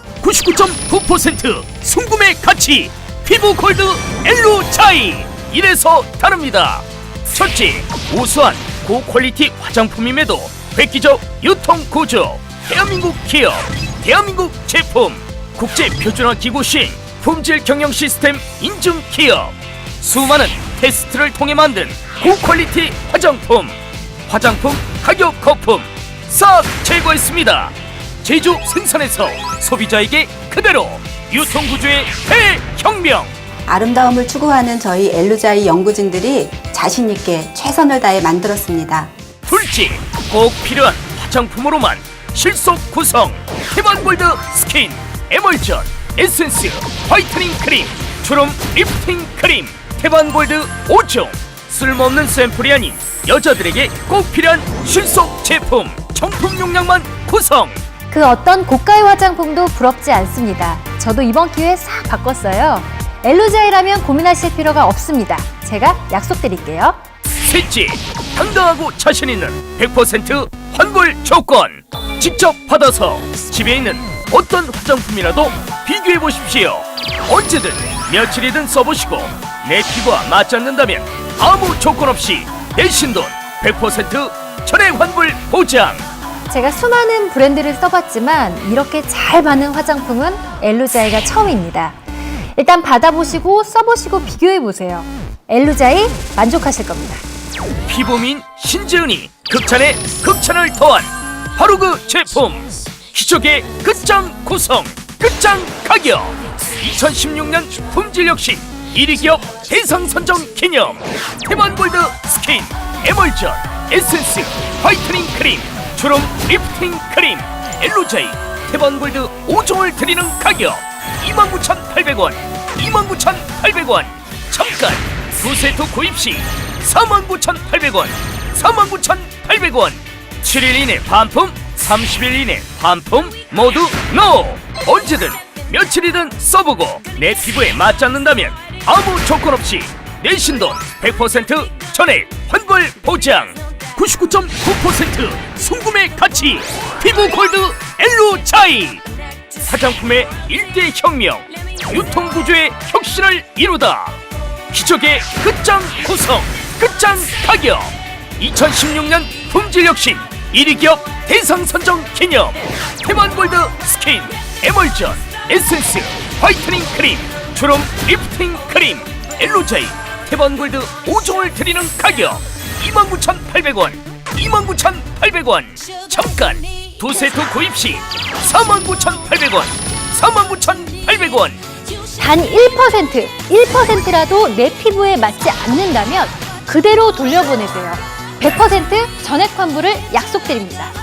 99.9% 순금의 가치 피부 골드 엘루 차이 이래서 다릅니다 첫째 우수한 고퀄리티 화장품임에도 획기적 유통 구조 대한민국 기업 대한민국 제품 국제 표준화 기구 시행 품질 경영 시스템 인증 기업. 수많은 테스트를 통해 만든 고퀄리티 화장품 화장품 가격 거품 싹 제거했습니다. 제조 생산에서 소비자에게 그대로 유통 구조의 대혁명. 아름다움을 추구하는 저희 엘루자이 연구진들이 자신 있게 최선을 다해 만들었습니다. 둘째 꼭 필요한 화장품으로만 실속 구성 해방골드 스킨 에멀전 에센스 화이트닝 크림 주름 리프팅 크림 해방골드 5종 쓸모없는 샘플이 아닌 여자들에게 꼭 필요한 실속 제품 정품 용량만 구성 그 어떤 고가의 화장품도 부럽지 않습니다. 저도 이번 기회에 싹 바꿨어요. 엘루자이라면 고민하실 필요가 없습니다. 제가 약속드릴게요. 셋째, 당당하고 자신 있는 100% 환불 조건. 직접 받아서 집에 있는 어떤 화장품이라도 비교해 보십시오. 언제든 며칠이든 써보시고 내 피부와 맞지 않는다면 아무 조건 없이 내신 돈 100% 전액 환불 보장 제가 수많은 브랜드를 써봤지만 이렇게 잘 받는 화장품은 엘루자이가 처음입니다. 일단 받아보시고 써보시고 비교해보세요. 엘루자이 만족하실 겁니다. 피부민 신재은이 극찬에 극찬을 더한 바로 그 제품. 기적의 끝장 구성 끝장 가격. 2016년 품질 혁신 1위 기업 대상 선정 기념 태반골드 스킨 에멀전 에센스 화이트닝 크림 주름 리프팅 크림 엘로자이 태반골드 5종을 드리는 가격 29,800원 29,800원. 잠깐 두 세트 구입 시 49,800원 49,800원. 7일 이내 반품 30일 이내 반품 모두 NO 언제든 며칠이든 써보고 내 피부에 맞지 않는다면 아무 조건 없이 내신 돈 100% 전액 환불 보장. 99.9% 순구매 가치 피부 골드 엘로 차이. 화장품의 일대 혁명 유통구조의 혁신을 이루다 기적의 끝장 구성 끝장 가격. 2016년 품질 혁신 1위 기업 대상 선정 기념. 태반골드 스킨 에멀전 에센스 화이트닝 크림 주름 리프팅 크림 엘로자이. 태반골드 5종을 드리는 가격. 29,800원 29,800원. 잠깐 두 세트 구입 시 49,800원 49,800원 단 1%, 1%라도 내 피부에 맞지 않는다면 그대로 돌려보내세요. 100% 전액 환불을 약속드립니다.